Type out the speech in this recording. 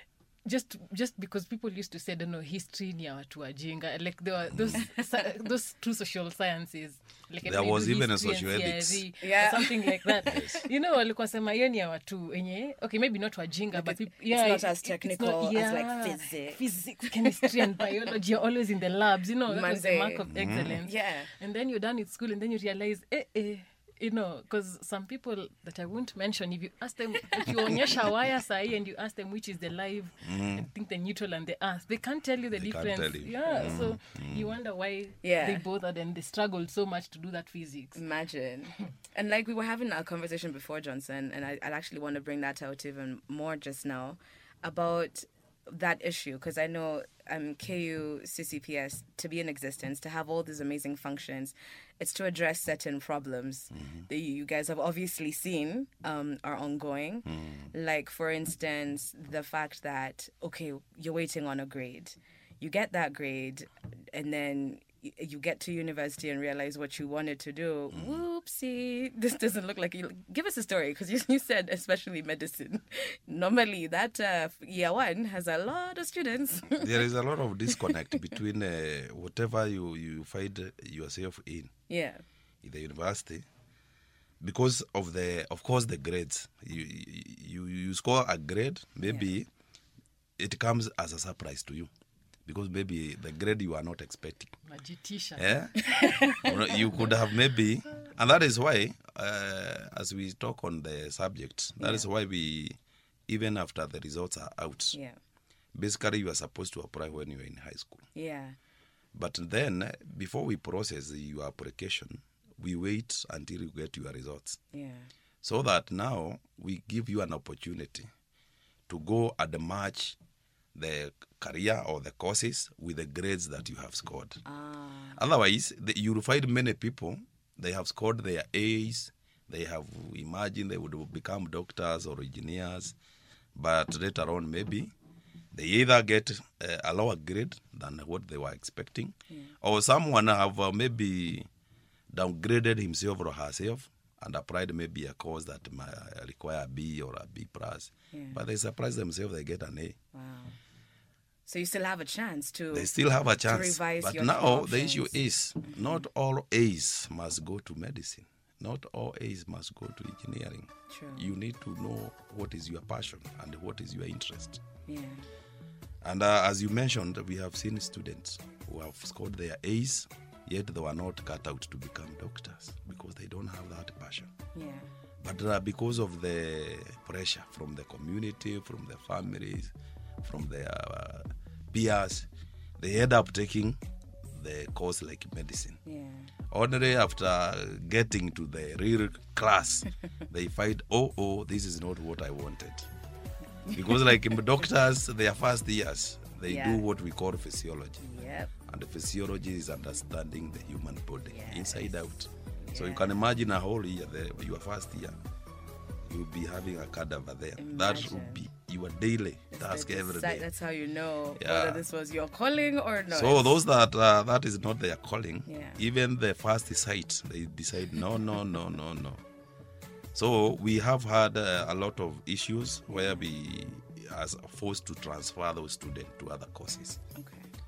Just just because people used to say, I don't know, history ni ya watu wajinga. Like there were those sci- those two social sciences. Like There was even a socioethics. sociology Yeah. yeah. something like that you know walikuwa sema hiyo ni ya watu wenye okay maybe not wajinga but it- peop- it's not as technical as, like, physics. physics chemistry and biology are always in the labs you know that was the Manze. mark of Mm-hmm. excellence Yeah. and then you're done with school and then you realize eh, eh, you know because some people that i won't mention if you ask them ukionyesha waya sahi and you ask them which is the live and think the neutral and the earth they can't tell you the Mm-hmm. They can't difference tell you. Mm-hmm. yeah so you wonder why Yeah. they bothered and they struggled so much to do that physics Imagine. And like we were having a conversation before, Johnson, and I, I actually want to bring that out even more just now about that issue because I know um, KU CCPS to be in existence, to have all these amazing functions, it's to address certain problems that you you guys have obviously seen um, are ongoing. Like, for instance, the fact that, okay, you're waiting on a grade you get that grade and then y- you get to university and realize what you wanted to do. Mm. Whoopsie, this doesn't look like you. Give us a story because you, you said, especially medicine. Normally, that uh, year one has a lot of students. there is a lot of disconnect between uh, whatever you, you find yourself in. yeah, in the university because of the of course the grades you you, you score a grade maybe it comes as a surprise to you because maybe the grade you are not expecting Mm. majitisha yeah You know, you could have maybe and that is why uh, as we talk on the subject that is why we even after the results are out yeah, basically you are supposed to apply when you are in high school yeah. but then, before we process your application, we wait until you get your results Yeah, so that now we give you an opportunity to go and match the career or the courses with the grades that you have scored. Ah, Otherwise, the, you'll find many people, they have scored their A's, they have imagined they would become doctors or engineers, but later on, maybe they either get uh, a lower grade than what they were expecting, or someone have uh, maybe downgraded himself or herself and applied maybe a course that might require a B or a B plus. But they surprise themselves, they get an A. wow. So you still have a chance to. They still have a chance. revise But your now the options. issue is not all A's must go to medicine. Not all A's must go to engineering. True. You need to know what is your passion and what is your interest. yeah, And uh, as you mentioned, we have seen students who have scored their A's, yet they were not cut out to become doctors because they don't have that passion. Yeah. But uh, because of the pressure from the community, from the families, from their uh, peers, they end up taking the course like medicine. Yeah. Ordinarily, after getting to the real class, they find, oh, oh, this is not what I wanted. Because, like in doctors, their first years, they Yeah. do what we call physiology. Yep. And physiology is understanding the human body inside out. So you Yeah. can imagine a whole year, the, your first year, you'll be having a cadaver there. That Imagine. would be your daily task But every that- day. That's how you know Yeah. whether this was your calling or not. So those that uh, that is not their calling, Yeah. even the first sight, they decide no, no, no, no, no. So we have had uh, a lot of issues where we are forced to transfer those students to other courses Okay.